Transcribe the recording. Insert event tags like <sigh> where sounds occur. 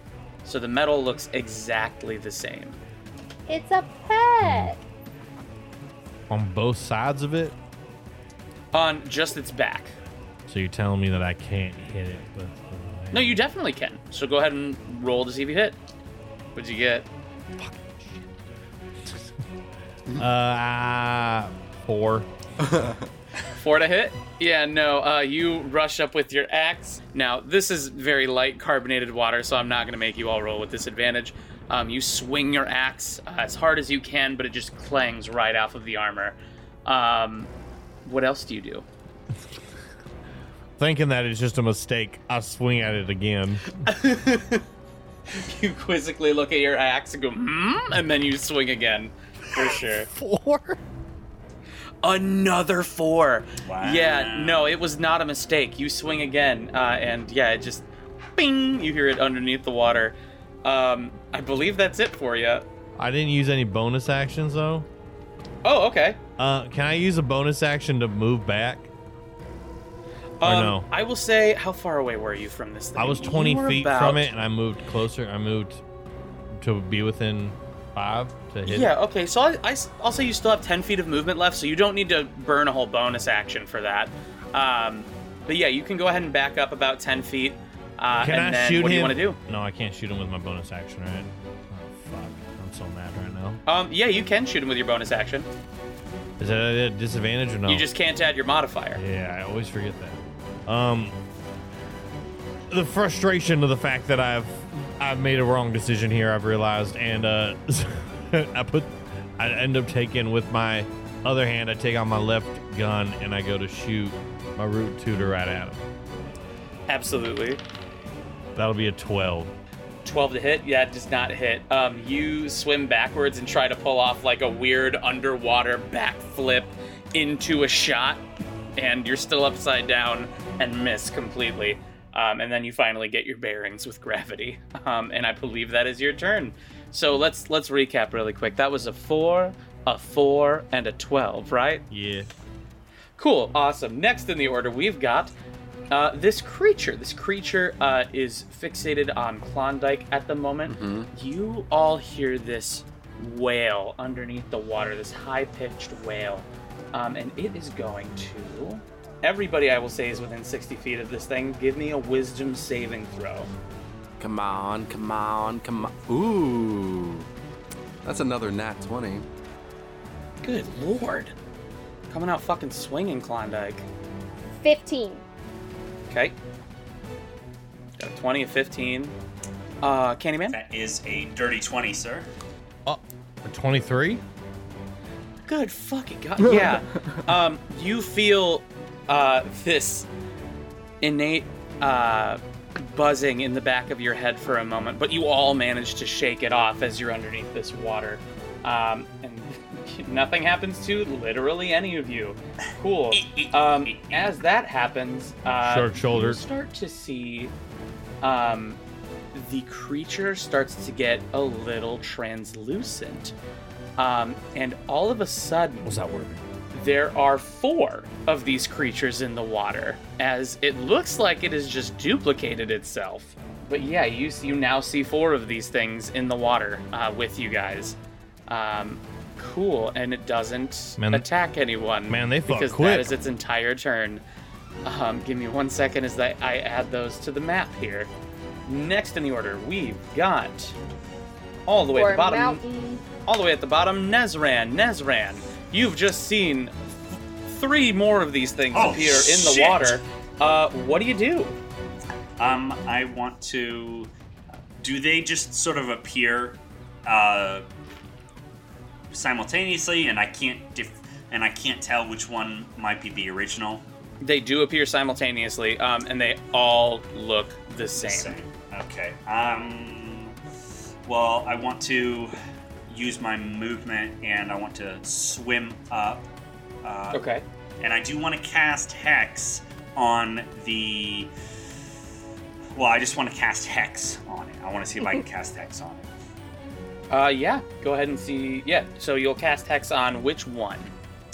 So the metal looks exactly the same. It's a pet. On both sides of it? On just its back. So you're telling me that I can't hit it with. No, you definitely can. So go ahead and roll to see if you hit. What'd you get? Uh, four. Four to hit? Yeah, no, uh, you rush up with your axe. Now, this is very light carbonated water, so I'm not going to make you all roll with disadvantage. Um, you swing your axe uh, as hard as you can, but it just clangs right off of the armor. Um, what else do you do? Thinking that it's just a mistake, I swing at <laughs> it again. <laughs> You quizzically look at your axe and go, hmm, and then you swing again. For sure. Four? Another four. Wow. Yeah, no, it was not a mistake. You swing again, uh, and yeah, it just bing. You hear it underneath the water. Um, I believe that's it for you. I didn't use any bonus actions though. Oh, okay. Uh, can I use a bonus action to move back? Or Um, no. I will say, how far away were you from this thing? I was 20 You were feet about- from it, and I moved closer. I moved to be within five to hit. Yeah, okay, so I, I s- I'll say you still have 10 feet of movement left, so you don't need to burn a whole bonus action for that. Um, but yeah, you can go ahead and back up about 10 feet. Uh, Can and I then shoot what do him? you want to do? No, I can't shoot him with my bonus action, right? Oh fuck! I'm so mad right now. Um, yeah, you can shoot him with your bonus action. Is that at a disadvantage or no? You just can't add your modifier. Yeah, I always forget that. Um, the frustration of the fact that I've I've made a wrong decision here, I've realized, and uh, <laughs> I put I end up taking with my other hand. I take out my left gun and I go to shoot my root tutor right at him. Absolutely. That'll be a twelve. 12 to hit yeah it does not hit um, you swim backwards and try to pull off like a weird underwater backflip into a shot and you're still upside down and miss completely um, and then you finally get your bearings with gravity <laughs> um, and i believe that is your turn so let's let's recap really quick that was a 4 a 4 and a 12 right Yeah. Cool, awesome. Next in the order, we've got uh, this creature. This creature uh, is fixated on Klondike at the moment. You all hear this wail underneath the water, this high pitched wail. Um, and it is going to. Everybody, I will say, is within 60 feet of this thing. Give me a wisdom saving throw. Come on, come on, come on. Ooh. That's another nat 20. Good lord. Coming out fucking swinging, Klondike. 15. Okay. Got a 20, a 15. Uh, Candyman? That is a dirty 20, sir. Oh, a twenty-three. Good fucking god. Yeah. um, you feel uh, this innate uh, buzzing in the back of your head for a moment, but you all manage to shake it off as you're underneath this water. Um, and <laughs> nothing happens to literally any of you. Cool. E- Um, as that happens, uh, Shark shoulder. you start to see um, the creature starts to get a little translucent. Um, and all of a sudden, What's that word? there are four of these creatures in the water, as it looks like it has just duplicated itself. But yeah, you you now see four of these things in the water uh, with you guys. Um, cool, and it doesn't Man- attack anyone. man, they fuck because quick. that is its entire turn. Um, give me one second as I, I add those to the map here. Next in the order, we've got all the way at or the bottom mountain. all the way at the bottom, Nezran. Nezran, you've just seen th- three more of these things Oh, appear in the shit. water. Uh, what do you do? Um, I want to. Do they just sort of appear uh, simultaneously, and I can't dif- and I can't tell which one might be the original? They do appear simultaneously, um, and they all look the same. Same. Okay. Um. Well, I want to use my movement, and I want to swim up. Uh, Okay. and I do want to cast Hex on the. Well, I just want to cast Hex on it. I want to see if I can cast Hex on it. Uh, yeah. Go ahead and see. Yeah. So you'll cast hex on which one?